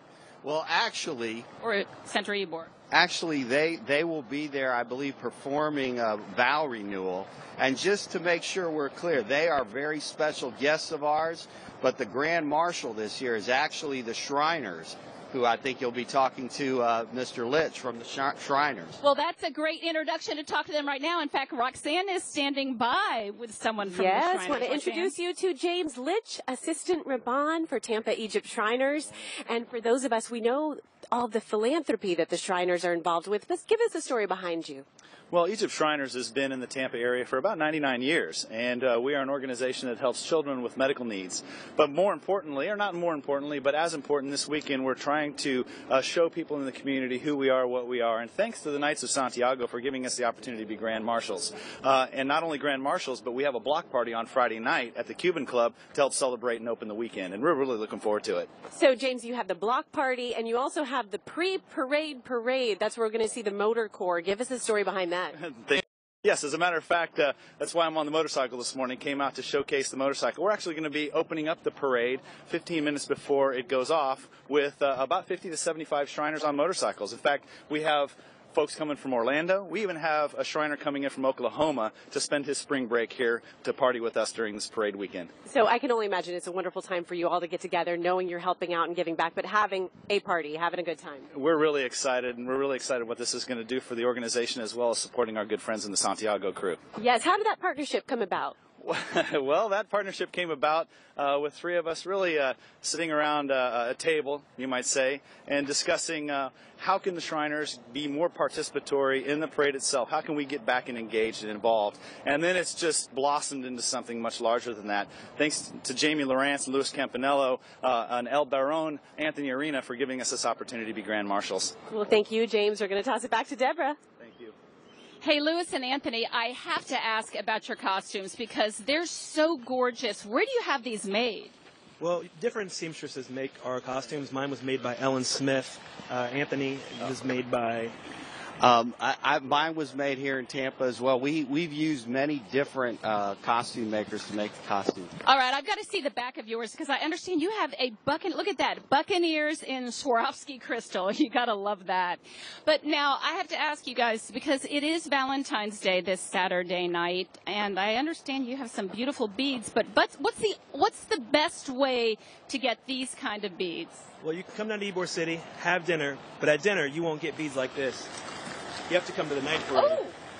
Well, actually, Or at Centro Ybor. actually they they will be there i believe performing a vow renewal and just to make sure we're clear they are very special guests of ours but the grand marshal this year is actually the shriners who i think you'll be talking to uh, mr litch from the Shri- shriners Well, that's a great introduction to talk to them right now. In fact, Roxanne is standing by with someone from the Shriners. yes, Shriners. want to introduce you to James Litch, Assistant Rabban for Tampa Egypt Shriners. And for those of us, we know all the philanthropy that the Shriners are involved with. But give us a story behind you. Well, Egypt Shriners has been in the Tampa area for about 99 years, and uh, we are an organization that helps children with medical needs. But more importantly, or not more importantly, but as important this weekend, we're trying to uh, show people in the community who we are, what we are, and thanks to the Knights of Santiago for giving us the opportunity to be Grand Marshals. Uh, and not only Grand Marshals, but we have a block party on Friday night at the Cuban Club to help celebrate and open the weekend, and we're really looking forward to it. So, James, you have the block party and you also have the pre parade parade. That's where we're going to see the motor corps. Give us the story behind that. Yes, as a matter of fact, uh, that's why I'm on the motorcycle this morning. Came out to showcase the motorcycle. We're actually going to be opening up the parade 15 minutes before it goes off with uh, about 50 to 75 Shriners on motorcycles. In fact, we have folks coming from Orlando. We even have a Shriner coming in from Oklahoma to spend his spring break here to party with us during this parade weekend. So I can only imagine it's a wonderful time for you all to get together, knowing you're helping out and giving back, but having a party, having a good time. We're really excited, and we're really excited what this is going to do for the organization as well as supporting our good friends in the Santiago crew. Yes. How did that partnership come about? well, that partnership came about uh, with three of us really uh, sitting around uh, a table, you might say, and discussing uh, how can the Shriners be more participatory in the parade itself? How can we get back and engaged and involved? And then it's just blossomed into something much larger than that. Thanks to Jamie Lawrence and Louis Campanello uh, and El Baron, Anthony Arena for giving us this opportunity to be Grand Marshals. Well, thank you, James. We're going to toss it back to Deborah. Hey, Lewis and Anthony, I have to ask about your costumes because they're so gorgeous. Where do you have these made? Well, different seamstresses make our costumes. Mine was made by Ellen Smith. Uh, Anthony was made by Um, I, I, mine was made here in Tampa as well. We we've used many different uh, costume makers to make the costume. All right, I've got to see the back of yours because I understand you have a buccan. Look at that, Buccaneers in Swarovski crystal. You got to love that. But now I have to ask you guys because it is Valentine's Day this Saturday night, and I understand you have some beautiful beads. But but what's the what's the best way to get these kind of beads? Well, you can come down to Ybor City, have dinner, but at dinner you won't get beads like this. You have to come to the night parade. Oh,